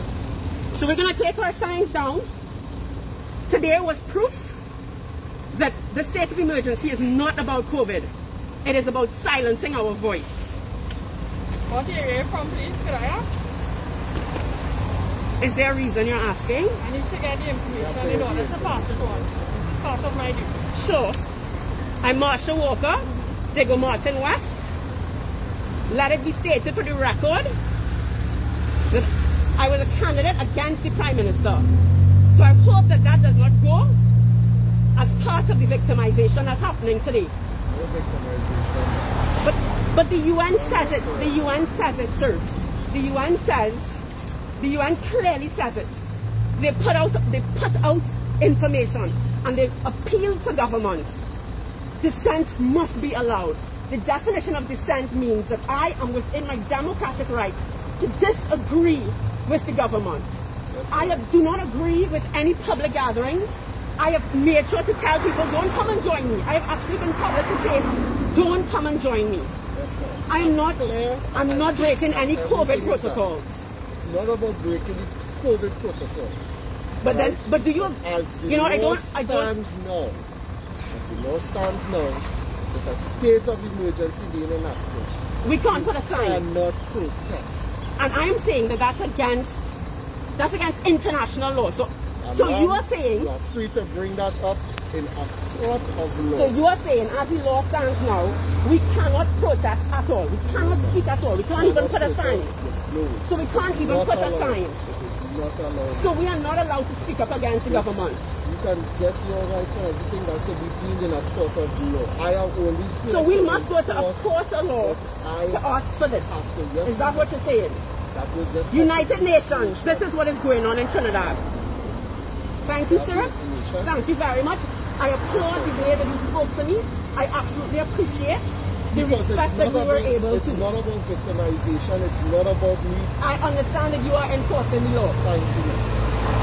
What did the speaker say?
So we're going to take our signs down. Today was proof that the state of emergency is not about COVID. It is about silencing our voice. What area from, please? Could I ask? Is there a reason you're asking? I need to get the information in order to pass it on. This is part of my duty. Sure. I'm Marsha Walker, Diego Martin West. Let it be stated for the record that I was a candidate against the Prime Minister. So I hope that that does not go as part of the victimization that's happening today. No victimization. But but the UN says it. The UN says it, sir. The UN says the UN clearly says it. They put out they put out information and they appeal to governments. Dissent must be allowed. The definition of dissent means that I am within my democratic right to disagree with the government. Yes, I do not agree with any public gatherings. I have made sure to tell people, don't come and join me. I have actually been public to say, don't come and join me. Yes. I'm not, clear. I'm not breaking any COVID protocols. It's not about breaking the COVID protocols. But then, but do you, As the you know, I don't, I don't, stands now, as the law stands now, with a state of emergency being enacted, we can't put a sign. cannot protest. And I'm saying that that's against, that's against international law. So, And so you are saying, you are free to bring that up in a court of law. so you are saying, as the law stands now, we cannot protest at all. We cannot speak at all. We can't even put a sign. No. So we can't even Not put a sign. It is not allowed. So we are not allowed to speak up against the Yes, government. You can get your rights and everything that could be deemed in a court of law. I am only So we must go to a court of law to ask for this. Yes, Is that what you're saying? That will just United Nations, this is what is going on in Trinidad. Thank you, sir. Thank you very much. I applaud the way that you spoke to me. I absolutely appreciate the Because respect that not we were about, able it's to. It's not about victimization. It's not about me. I understand that you are enforcing the law. Thank you.